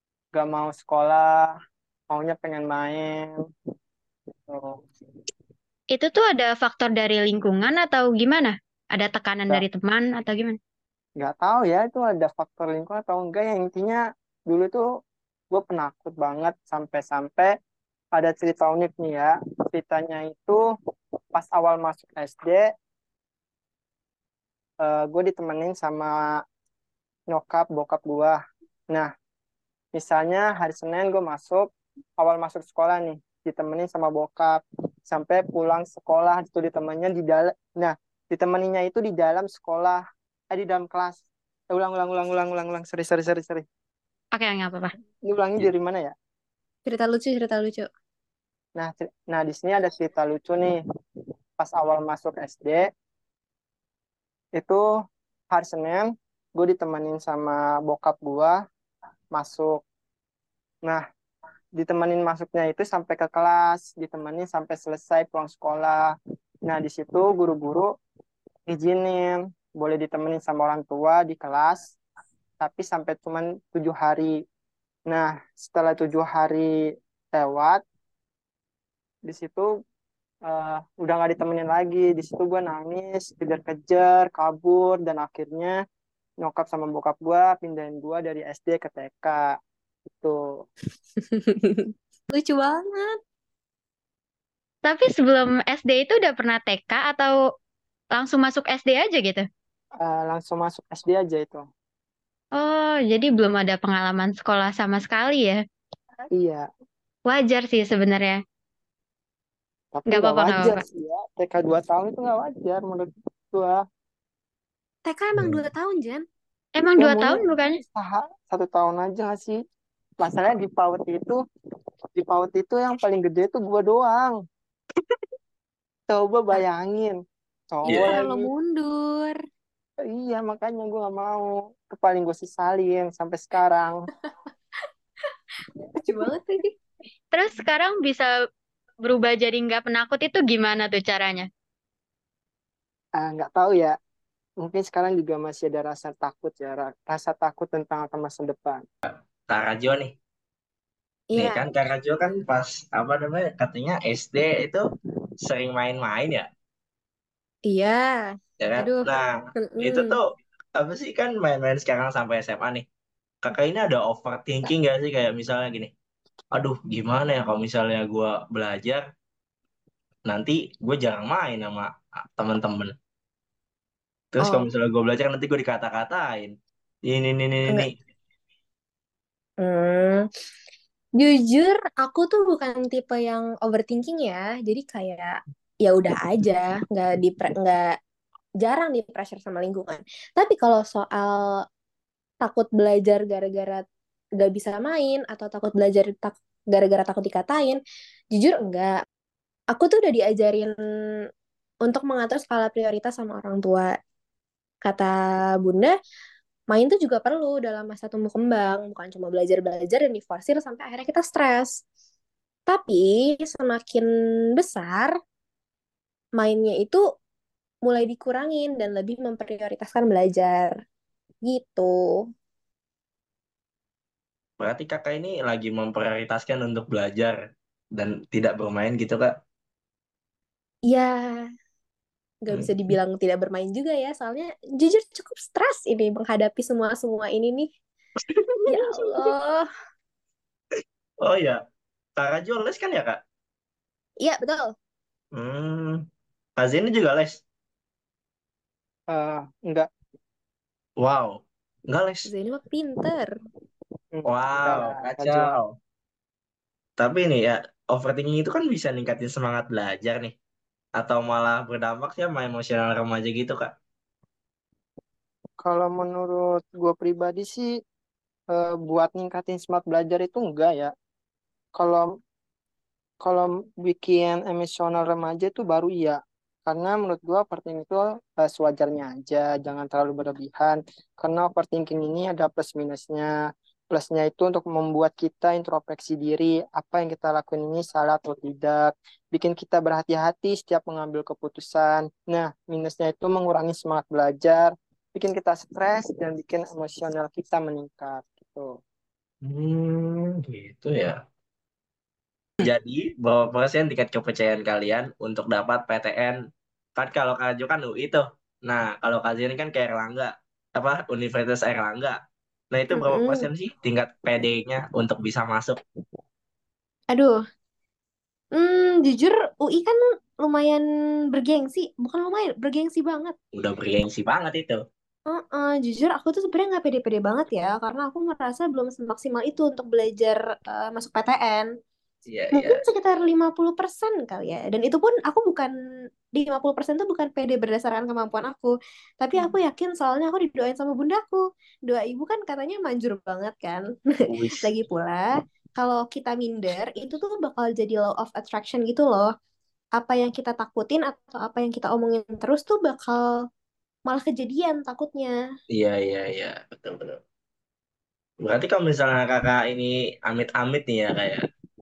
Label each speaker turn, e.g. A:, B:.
A: gak mau sekolah maunya pengen main gitu.
B: Itu tuh ada faktor dari lingkungan atau gimana? Ada tekanan
A: Gak,
B: dari teman atau gimana?
A: gak tahu ya itu ada faktor lingkungan atau enggak. Yang intinya dulu tuh gue penakut banget sampai-sampai ada cerita unik nih ya. Ceritanya itu pas awal masuk SD eh, gue ditemenin sama nyokap bokap gue nah misalnya hari Senin gue masuk awal masuk sekolah nih ditemenin sama bokap. Sampai pulang sekolah itu ditemenin di dalam nah ditemaninya itu di dalam sekolah eh di dalam kelas. Eh, ulang ulang ulang ulang ulang ulang. Sorry sorry sorry sorry.
B: Oke, nggak apa-apa.
A: ini ulangnya dari mana ya?
C: Cerita lucu, cerita lucu.
A: nah cer- nah di sini ada cerita lucu nih. Pas awal masuk SD itu hari Senin gue ditemenin sama bokap gue masuk. Nah ditemenin masuknya itu sampai ke kelas ditemenin sampai selesai pulang sekolah. Nah di situ guru-guru izinin boleh ditemenin sama orang tua di kelas tapi sampai cuman tujuh hari. Nah setelah tujuh hari lewat di situ eh, udah nggak ditemenin lagi. Di situ gue nangis kejar-kejar kabur dan akhirnya nyokap sama bokap gue pindahin gue dari SD ke TK itu
C: Lucu banget.
B: Tapi sebelum SD itu udah pernah TK atau langsung masuk SD aja gitu?
A: Eh, langsung masuk SD aja itu
B: Oh, jadi belum ada pengalaman sekolah sama sekali ya?
A: iya
B: Wajar sih sebenarnya.
A: tapi
B: Nggak
A: nggak
B: apa-apa, nggak
A: wajar
B: apa-apa.
A: sih ya TK 2 tahun itu nggak wajar menurut gue
C: TK emang
D: Hmm.
C: dua tahun, Jen.
B: Emang
A: ya
B: dua
A: maunya
B: tahun bukan?
A: usaha satu tahun aja nggak sih masalahnya di PAUD itu di PAUD itu yang paling gede itu gue doang coba bayangin. Cowok
C: karena lo
A: lagi
C: mundur.
A: iya makanya gue gak mau itu paling gue sesalin sampai sekarang
C: Lucu banget lagi.
B: Terus sekarang bisa berubah jadi nggak penakut itu gimana tuh caranya?
A: ah nggak tahu ya mungkin sekarang juga masih ada rasa takut ya ra- rasa takut tentang akan masa depan
D: Kak Rajo nih. Nih
C: Iya,
D: kan Kak Rajo kan pas apa namanya katanya SD itu sering main-main ya,
C: iya.
D: ya kan?
C: Aduh.
D: Nah, itu
C: Mm-mm.
D: tuh apa sih kan main-main sekarang sampai SMA nih. Kakak ini ada overthinking gak sih kayak misalnya gini, aduh gimana ya kalau misalnya gue belajar nanti gue jarang main sama temen-temen. Terus kalau
C: Oh,
D: misalnya gue belajar nanti gue dikata-katain. Ini, ini, ini, ini.
C: enggak. Hmm. Jujur, aku tuh bukan tipe yang overthinking ya. Jadi kayak ya udah aja, nggak di nggak jarang di pressure sama lingkungan. Tapi kalau soal takut belajar gara-gara nggak bisa main atau takut belajar tak gara-gara takut dikatain, jujur enggak. Aku tuh udah diajarin untuk mengatur skala prioritas sama orang tua. Kata Bunda, main tuh juga perlu dalam masa tumbuh kembang, bukan cuma belajar-belajar dan diforsir sampai akhirnya kita stres. Tapi semakin besar, mainnya itu mulai dikurangin dan lebih memprioritaskan belajar. Gitu.
D: Berarti kakak ini lagi memprioritaskan untuk belajar dan tidak bermain gitu kak?
C: Ya, nggak bisa
D: Hmm.
C: dibilang tidak bermain juga ya, soalnya jujur cukup stres ini menghadapi semua-semua ini nih. Ya Allah.
D: Oh ya, Kak Rajo les kan ya kak?
C: Iya, betul.
D: Hmm, Kak Zeni juga les?
A: Eh, enggak
D: Wow, nggak les?
C: Zaini mah pinter.
A: Hmm, enggak
D: Wow,
A: Jo.
D: kacau. Tapi ini ya, overthinking itu kan bisa ningkatin semangat belajar nih. Atau malah berdampak ya sama emosional remaja gitu, Kak.
A: Kalau menurut gue pribadi sih eh, buat ningkatin semangat belajar itu enggak ya. Kalau kalau bikin emosional remaja itu baru iya. Karena menurut gue overthinking itu eh, sewajarnya aja, jangan terlalu berlebihan. Karena overthinking ini ada plus minusnya. Plusnya itu untuk membuat kita introspeksi diri, apa yang kita lakuin ini salah atau tidak. Bikin kita berhati-hati setiap mengambil keputusan. Nah, minusnya itu mengurangi semangat belajar, bikin kita stres, dan bikin emosional kita meningkat. Gitu.
D: Hmm, gitu ya. Jadi, berapa persen tingkat kepercayaan kalian untuk dapat PTN? Kan kalau Kak kan UI tuh. Nah, kalau Kak Zeni kan kayak Erlangga. Apa? Universitas Erlangga. Nah, itu berapa
C: Mm-mm.
D: persen sih tingkat PD-nya untuk bisa masuk?
C: Aduh, hmm, jujur UI kan lumayan bergengsi, bukan lumayan, bergengsi banget.
D: Udah bergengsi banget itu.
C: Heeh, jujur aku tuh sebenarnya nggak pede-pede banget ya, karena aku merasa belum semaksimal itu untuk belajar eh, masuk PTN.
D: Iya.
C: Mungkin sekitar 50% kali ya. Dan itu pun aku bukan 50% itu bukan pede berdasarkan kemampuan aku, tapi aku yakin soalnya aku didoain sama bundaku. Doa ibu kan katanya manjur banget kan. Lagi pula, kalau kita minder, itu tuh bakal jadi law of attraction gitu loh. Apa yang kita takutin atau apa yang kita omongin terus tuh bakal malah kejadian takutnya.
D: Iya, iya, iya. Betul, betul. Berarti kalau misalnya kakak ini amit-amit nih ya kayak